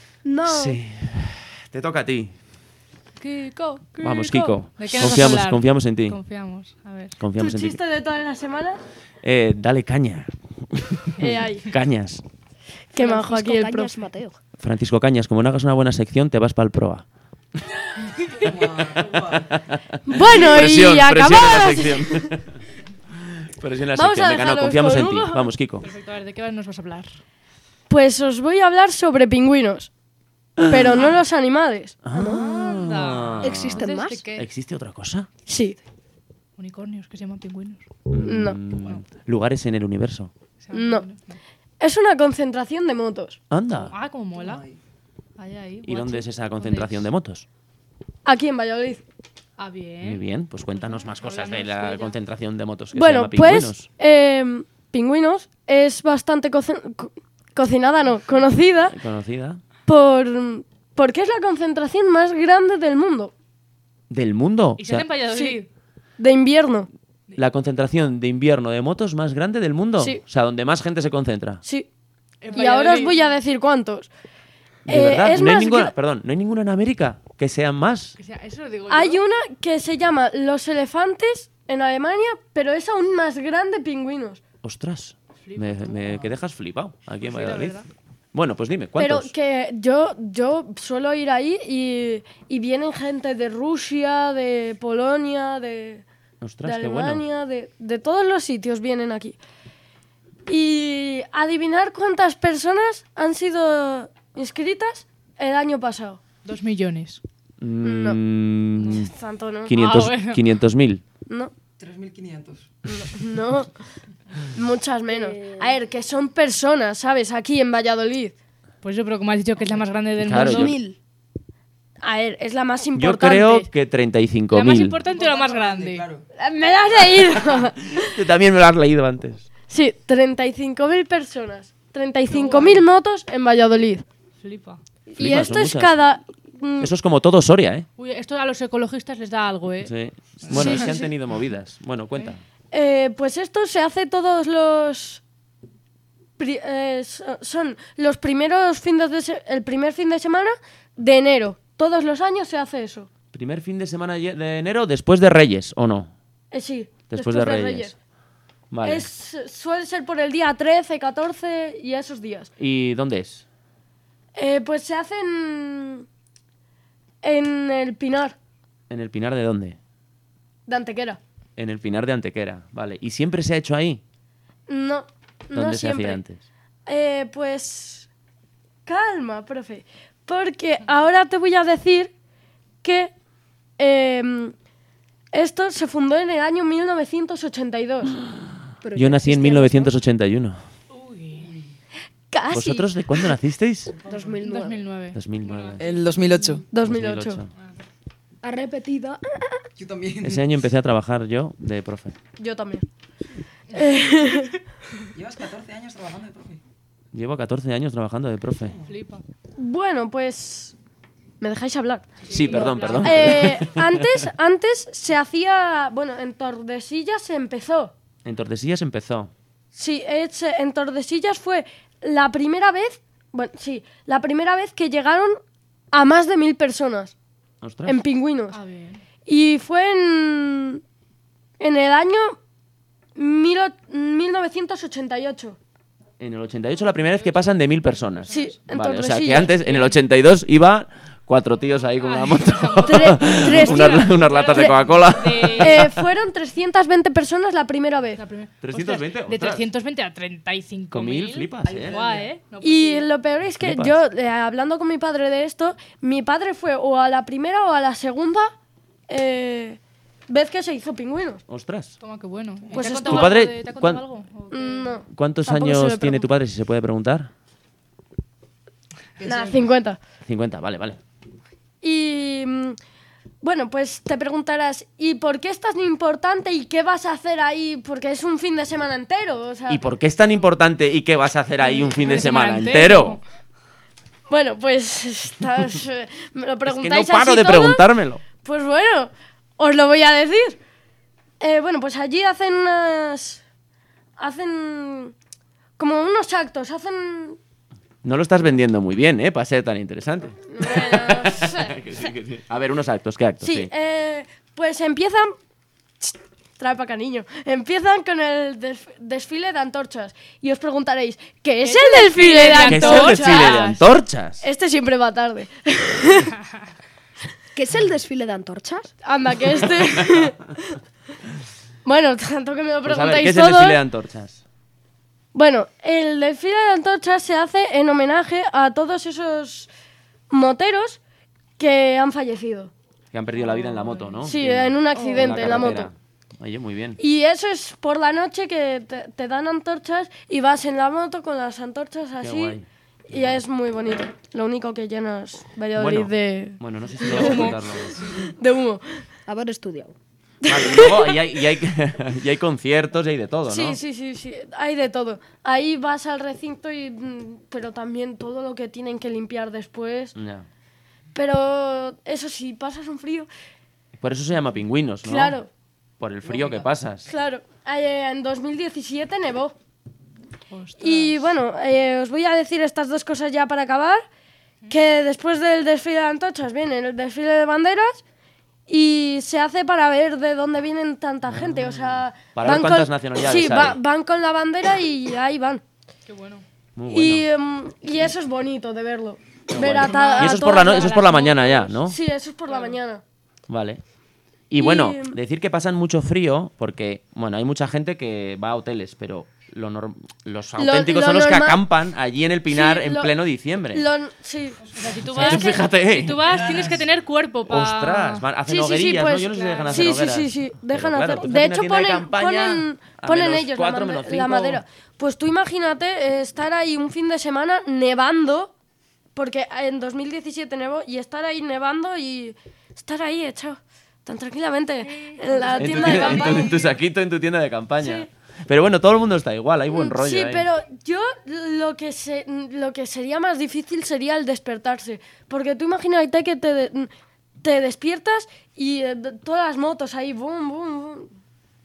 No, Sí. Te toca a ti. Kiko, Kiko. Vamos, Kiko. ¿De qué nos vas a Confiamos- hablar? confiamos en ti. Confiamos, a ver. Confiamos ¿Tu en ti. chiste de todas las semanas? Eh, dale caña. Eh, ahí. Cañas. Qué majo Francisco aquí el Cañas profe. Mateo. Francisco Cañas, como no hagas una buena sección, te vas para el proa. Bueno, y presión en la acabamos. sección. presión en la sección. Vamos a Venga, no, dejarlos confiamos con en ti. Hugo. Vamos, Kiko. Perfecto, a ver, ¿de qué nos vas a hablar? Pues os voy a hablar sobre pingüinos. Pero no los animales. Ah. Anda. ¿Existen Entonces, más? ¿de qué? ¿Existe otra cosa? Sí. Unicornios que se llaman pingüinos. No. Mm, Lugares en el universo. Se llaman No. pingüinos, Es una concentración de motos. Anda. Ah, como mola. Ahí, ahí, ¿Y guachi. dónde es esa concentración de motos? Aquí en Valladolid. Ah, bien. Muy bien, pues cuéntanos más cosas de Hablamos de la ella. concentración de motos que se Bueno, llama pingüinos. pues eh, pingüinos es bastante coce- co- cocinada, no, conocida Conocida. por, Porque es la concentración más grande del mundo. ¿Del mundo? Y O se sea, hace en Valladolid. De invierno. la concentración de invierno de motos más grande del mundo. Sí. O sea, donde más gente se concentra. Sí. En Y ahora os Valladolid. Pues voy a decir cuántos. De Eh, verdad, es no hay más ninguna, gra- perdón, no hay ninguna en América que sean más. O sea, eso lo digo Hay yo. una que se llama Los elefantes en Alemania, pero es aún más grande pingüinos. Ostras, Flipa, me- tú. me- que dejas flipado aquí en Sí, la Valladolid. verdad. Bueno, pues dime, ¿cuántos? Pero que yo, yo suelo ir ahí y, y vienen gente de Rusia, de Polonia, de, Ostras, de qué bueno. Alemania, de, de todos los sitios vienen aquí. Y adivinar cuántas personas han sido inscritas el año pasado. Dos millones. No. Mm, Tanto no. 500 Ah, bueno. 500.000. No, 3.500. no. Muchas menos. A ver, que son personas, ¿sabes? Aquí en Valladolid. Pues yo, pero como has dicho que es la más grande del Claro, mundo. yo- A ver, es la más Yo importante. creo que ¿La más 35.000. importante o la más grande? Claro. Eh, Me la has leído. Tú También me lo has leído antes. sí, 35.000 personas. 35.000 motos en Valladolid. Flipa. y Flipas, esto son es muchas. cada... mm, Eso es como todo Soria, ¿eh? Uy, esto a los ecologistas les da algo, ¿eh? Sí. Bueno, Sí, es que sí, han sí. tenido movidas. Bueno, cuenta. Eh, pues esto se hace todos los... pri- eh, so- son los primeros fines de se- el primer fin de semana de enero. Todos los años se hace eso. Primer fin de semana ye- de enero después de Reyes, ¿o no? Eh, sí. Después, de, Reyes. Vale. Es, suele ser por el día 13, 14 y esos días. ¿Y dónde es? Eh, pues se hacen en el Pinar ¿En el Pinar de dónde? de Antequera. En el Pinar de Antequera, vale. ¿Y siempre se ha hecho ahí? No, ¿Dónde no se siempre. hacía antes? Eh, pues calma, profe, porque ahora te voy a decir que em, esto se fundó en el año 1982. Pero Yo ya nací en existía 1981. Casi. ¿Vosotros de cuándo nacisteis? esto. 2009. 2009. 2009. El 2008. 2008. Ha repetido. Yo también. Ese año empecé a trabajar yo de profe. Yo también. Llevas 14 años trabajando de profe. Llevo 14 años trabajando de profe. Flipa. Bueno, pues me dejáis hablar. Sí, perdón, perdón. Eh, antes, antes se hacía, bueno, en Tordesillas se empezó. En Tordesillas empezó. Sí, es, eh, en Tordesillas fue la primera vez, bueno, sí, la primera vez que llegaron a más de mil personas Ostras. en pingüinos. A ver. Y fue en, en el año mil o- 1988. En el 88 la primera vez que pasan de mil personas. Sí, en vale, O sea, que Tordesillas. antes, en el 82, iba cuatro tíos ahí con una moto. Tre- tres unas, tíos. unas latas de Tre- Coca-Cola. De... Eh, fueron 320 personas la primera vez. la primera- 320, Ostras, de ostras. 320 a 35 Comil, flipas, eh. Guau, ¿eh? No, pues Y sí. lo peor es que Flipas. yo, eh, hablando con mi padre de esto, mi padre fue o a la primera o a la segunda eh, vez que se hizo pingüinos. Ostras. Toma, qué bueno. Pues ¿Te ha es- contado ¿Tu padre algo de- ¿Te ha contado cuán- algo? ¿O qué? No. ¿Cuántos Tampoco se años lo tiene pregunto. tu padre, si se puede preguntar? Nada, 50. 50, vale, vale. Y mm, bueno, pues te preguntarás, ¿y por qué es tan importante y qué vas a hacer ahí? Porque es un fin de semana entero. O sea, ¿Y por qué es tan importante y qué vas a hacer ahí un fin de Una semana semana entero? entero. Bueno, pues estás, eh, me lo Es que no preguntáis paro así de todo, preguntármelo. Pues bueno, os lo voy a decir. Eh, bueno, pues allí hacen unas... Hacen como unos actos, hacen... No lo estás vendiendo muy bien, ¿eh? Para ser tan interesante. bueno, no sé. Que sí, que sí. A ver, unos actos, ¿qué actos? Sí, eh, pues empiezan. Ch, Trae para acá, niño. Empiezan con el desf- desfile de antorchas. Y os preguntaréis, ¿qué es el desfile de ¿Qué es el antorchas? desfile de antorchas? Este siempre va tarde. ¿Qué es el desfile de antorchas? Anda, que este. bueno, tanto que me lo Pues a ver, preguntáis ¿qué es el todos. desfile de antorchas? Bueno, el desfile de antorchas se hace en homenaje a todos esos moteros que han fallecido. Que han perdido la vida Oh, en la moto, ¿no? Sí, Entiendo. en un accidente, en la moto. carretera. Oye, muy bien. Y eso es por la noche que te, te dan antorchas y vas en la moto con las antorchas así. guay. Y es muy bonito. Lo único que llenas Valladolid Bueno, de, bueno, no sé si me vas a contarlo. de humo. Haber estudiado. Vale, y luego ahí hay, y hay, y hay conciertos y hay de todo, ¿no? Sí, sí, sí, sí. Hay de todo. Ahí vas al recinto, y, mm, pero también todo lo que tienen que limpiar después. Ya. Pero eso sí, pasas un frío. Por eso se llama pingüinos, ¿no? Claro. Por el frío que pasas. Claro, eh, en 2017 nevó. Ah. Y bueno, eh, os voy a decir estas dos cosas ya para acabar. Que después del desfile de antochas viene el desfile de banderas y se hace para ver de dónde vienen tanta gente. O sea, Ah. Para ver van cuántas nacionalidades Sí, va- hay. van con la bandera y ahí van. Qué bueno. Muy bueno. Y, em, y eso es bonito de verlo. Ver a ta- Y a eso es por la, no- todos. eso es por la mañana ya, ¿no? Sí, eso es por la mañana. Vale. Y Y- em, bueno, decir que pasan mucho frío, porque, bueno, hay mucha gente que va a hoteles, pero lo norm- los Lo- auténticos lo son los que normal- acampan allí en el Pinar Sí, en lo- pleno diciembre. Lo- sí. O sea, si tú sea, vas, tú fíjate, eh. si tú vas tienes que tener cuerpo para... Ostras, van- hacen Sí, sí, sí, hoguerillas, ¿no? pues, Yo no sé si claro. dejan hacer Sí, sí, hogueras. sí, sí, Pero dejan claro, hacer. tú haces De una hecho, tienda de ponen, campaña ponen, a ponen menos ellos cuatro, la, made- menos la cinco. madera. Pues tú imagínate eh, estar ahí un fin de semana nevando, porque en 2017 nevó, y estar ahí nevando y estar ahí echado tan tranquilamente en la En tu, tienda tienda- de en tu- campaña. en tu saquito, en tu tienda de campaña. Pero bueno, todo el mundo está igual, hay buen Mm, rollo. ¿eh? Sí, ahí. pero yo lo que, se- lo que sería más difícil sería el despertarse. Porque tú imagínate que te, de- te despiertas y eh, de- todas las motos ahí, boom, boom, boom.